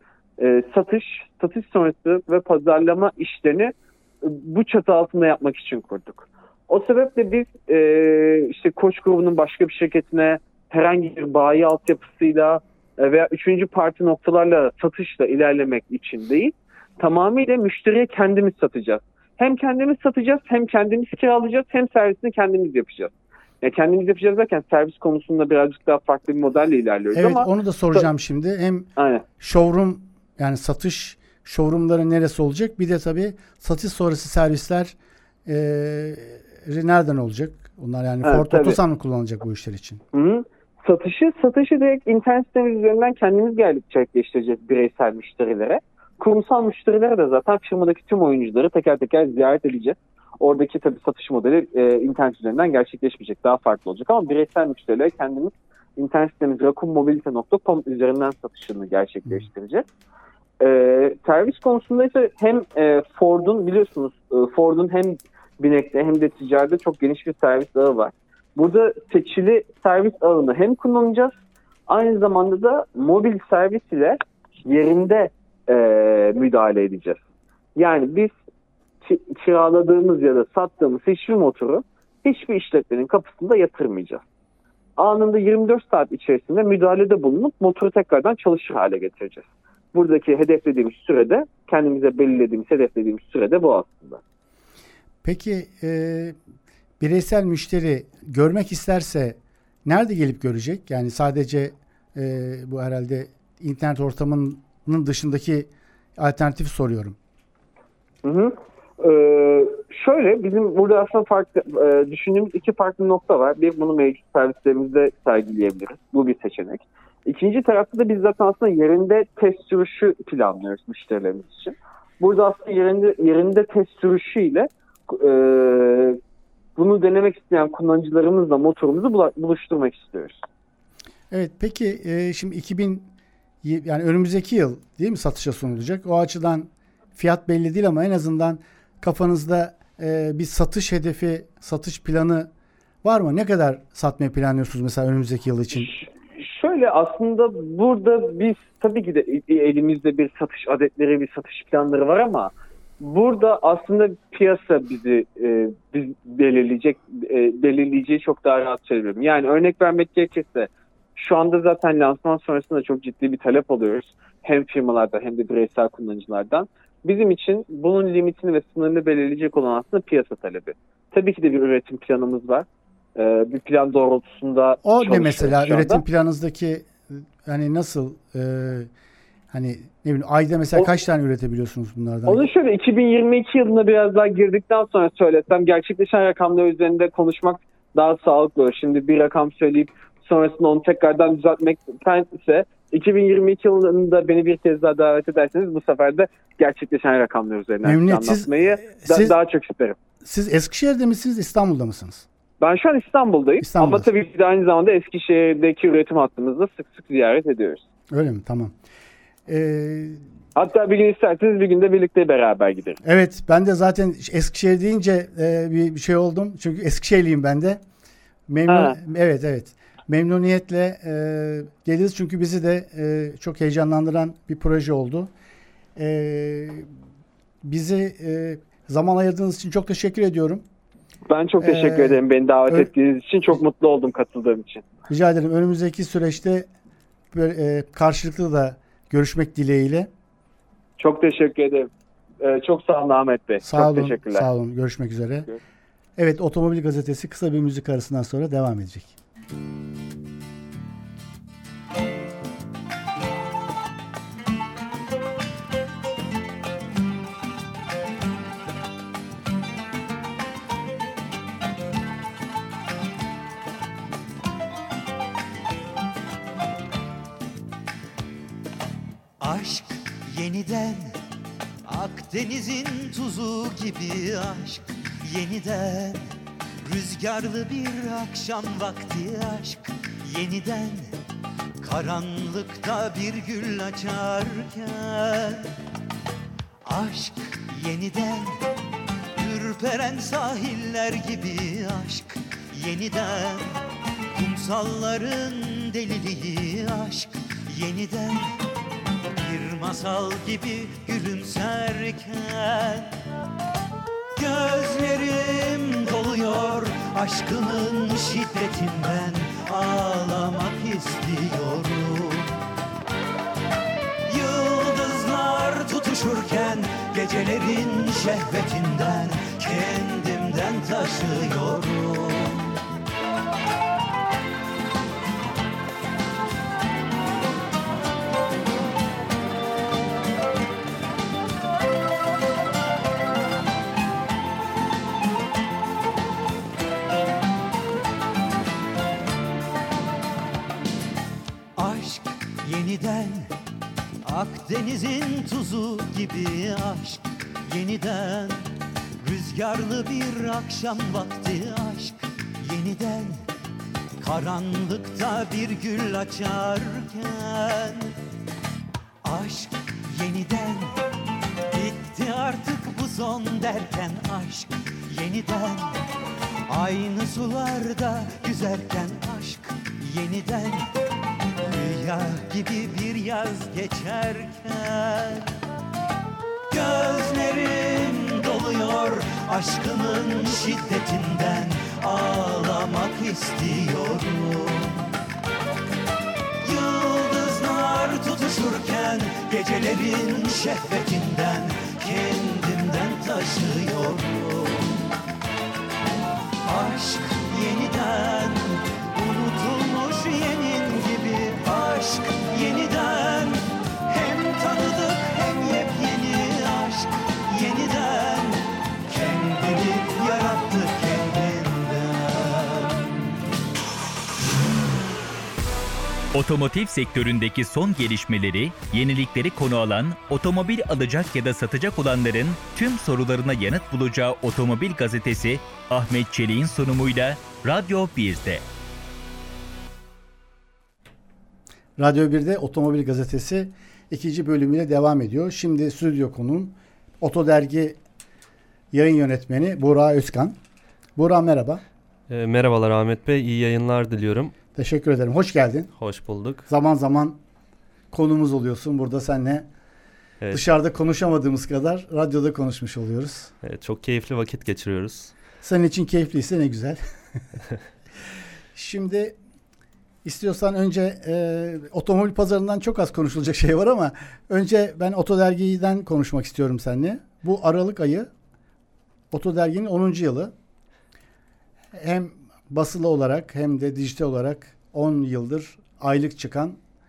e, satış, satış sonrası ve pazarlama işlerini e, bu çatı altında yapmak için kurduk. O sebeple biz e, işte Koç grubunun başka bir şirketine herhangi bir bayi altyapısıyla e, veya üçüncü parti noktalarla satışla ilerlemek için değil, tamamıyla müşteriye kendimiz satacağız. Hem kendimiz satacağız, hem kendimiz kiralayacağız, hem servisini kendimiz yapacağız. Yani kendimiz yapacağız derken servis konusunda birazcık daha farklı bir modelle ilerliyoruz evet, ama... onu da soracağım şimdi. Hem Aynen. showroom yani satış showroomları neresi olacak? Bir de tabii satış sonrası servisler e, nereden olacak? Onlar yani evet, Ford Otosan mı kullanacak bu işler için? Hı -hı. Satışı, satışı direkt internet sitemiz üzerinden kendimiz gerçekleştireceğiz bireysel müşterilere. Kurumsal müşterilere de zaten firmadaki tüm oyuncuları teker teker ziyaret edeceğiz. Oradaki tabii satış modeli e, internet üzerinden gerçekleşmeyecek. Daha farklı olacak ama bireysel müşterilere kendimiz internet sitemiz rakummobilite.com üzerinden satışını gerçekleştireceğiz. E, servis konusunda ise hem e, Ford'un biliyorsunuz e, Ford'un hem binekte hem de ticarette çok geniş bir servis ağı var. Burada seçili servis ağını hem kullanacağız aynı zamanda da mobil servis ile yerinde e, müdahale edeceğiz. Yani biz kiraladığımız ya da sattığımız hiçbir motoru hiçbir işletmenin kapısında yatırmayacağız. Anında 24 saat içerisinde müdahalede bulunup motoru tekrardan çalışır hale getireceğiz. Buradaki hedeflediğimiz sürede kendimize belirlediğimiz, hedeflediğimiz sürede bu aslında. Peki e, bireysel müşteri görmek isterse nerede gelip görecek? Yani sadece e, bu herhalde internet ortamının dışındaki alternatif soruyorum. Hı hı. Ee, şöyle bizim burada aslında farklı e, düşündüğümüz iki farklı nokta var. Bir bunu mevcut servislerimizde sergileyebiliriz. Bu bir seçenek. İkinci tarafta da biz zaten aslında yerinde test sürüşü planlıyoruz müşterilerimiz için. Burada aslında yerinde yerinde test sürüşü ile e, bunu denemek isteyen kullanıcılarımızla motorumuzu buluşturmak istiyoruz. Evet peki e, şimdi 2000 yani önümüzdeki yıl değil mi satışa sunulacak? O açıdan fiyat belli değil ama en azından kafanızda e, bir satış hedefi, satış planı var mı? Ne kadar satmayı planlıyorsunuz mesela önümüzdeki yıl için? Şöyle aslında burada biz tabii ki de elimizde bir satış adetleri, bir satış planları var ama burada aslında piyasa bizi e, biz belirleyecek e, belirleyeceği çok daha rahat söylüyorum. Yani örnek vermek gerekirse şu anda zaten lansman sonrasında çok ciddi bir talep alıyoruz. Hem firmalardan hem de bireysel kullanıcılardan. Bizim için bunun limitini ve sınırını belirleyecek olan aslında piyasa talebi. Tabii ki de bir üretim planımız var. Ee, bir plan doğrultusunda O ne mesela üretim planınızdaki hani nasıl e, hani ne bileyim ayda mesela o, kaç tane üretebiliyorsunuz bunlardan? Onu şöyle 2022 yılına biraz daha girdikten sonra söylesem gerçekleşen rakamlar üzerinde konuşmak daha sağlıklı olur. Şimdi bir rakam söyleyip sonrasında onu tekrardan düzeltmektense 2022 yılında beni bir kez daha davet ederseniz bu sefer de gerçekleşen rakamlar üzerinden anlatmayı da, siz, daha çok isterim. Siz Eskişehir'de misiniz, İstanbul'da mısınız? Ben şu an İstanbul'dayım İstanbul'da. ama tabii ki de aynı zamanda Eskişehir'deki üretim hattımızda sık sık ziyaret ediyoruz. Öyle mi? Tamam. Ee, Hatta bir gün isterseniz bir günde birlikte beraber gideriz. Evet ben de zaten Eskişehir deyince e, bir, bir şey oldum. Çünkü Eskişehirliyim ben de. Memnun, ha. evet evet memnuniyetle e, geliriz çünkü bizi de e, çok heyecanlandıran bir proje oldu. E, bizi e, zaman ayırdığınız için çok teşekkür ediyorum. Ben çok teşekkür ee, ederim beni davet ö- ettiğiniz için. Çok mutlu oldum katıldığım için. Rica ederim. Önümüzdeki süreçte böyle, e, karşılıklı da görüşmek dileğiyle. Çok teşekkür ederim. Ee, çok sağ olun Ahmet Bey. Sağ çok olun, teşekkürler. Sağ olun. Görüşmek üzere. Evet Otomobil Gazetesi kısa bir müzik arasından sonra devam edecek. Aşk yeniden Akdeniz'in tuzu gibi aşk. Yeniden Rüzgarlı bir akşam vakti aşk. Yeniden Karanlıkta bir gül açarken. Aşk yeniden Ürperen sahiller gibi aşk. Yeniden Kumsalların deliliği aşk. Yeniden masal gibi gülümserken Gözlerim doluyor aşkının şiddetinden Ağlamak istiyorum. Yıldızlar tutuşurken gecelerin şehvetinden Kendimden taşıyorum Akdeniz'in tuzu gibi aşk yeniden Rüzgarlı bir akşam vakti aşk. Yeniden Karanlıkta bir gül açarken Aşk yeniden Bitti artık bu son derken aşk yeniden Aynı sularda yüzerken aşk yeniden Rüya gibi bir yaz geçerken Gözlerim doluyor aşkının şiddetinden Ağlamak istiyorum. Yıldızlar tutuşurken Gecelerin şehvetinden Kendimden taşıyorum. Aşk yeniden Unutulmuş yemin Otomotiv sektöründeki son gelişmeleri, yenilikleri konu alan, otomobil alacak ya da satacak olanların tüm sorularına yanıt bulacağı Otomobil Gazetesi Ahmet Çelik'in sunumuyla Radyo 1'de. Radyo 1'de Otomobil Gazetesi ikinci bölümüyle devam ediyor. Şimdi stüdyo konuğum Oto Dergi yayın yönetmeni Burak Özkan. Burak merhaba. E, merhabalar Ahmet Bey, iyi yayınlar diliyorum. Teşekkür ederim. Hoş geldin. Hoş bulduk. Zaman zaman konumuz oluyorsun. Burada seninle Evet, dışarıda konuşamadığımız kadar radyoda konuşmuş oluyoruz. evet, çok keyifli vakit geçiriyoruz. Senin için keyifliyse ne güzel. Şimdi istiyorsan önce e, otomobil pazarından çok az konuşulacak şey var ama önce ben Oto Dergi'den konuşmak istiyorum seninle. Bu Aralık ayı Oto Dergi'nin 10. yılı. Hem basılı olarak hem de dijital olarak 10 yıldır aylık çıkan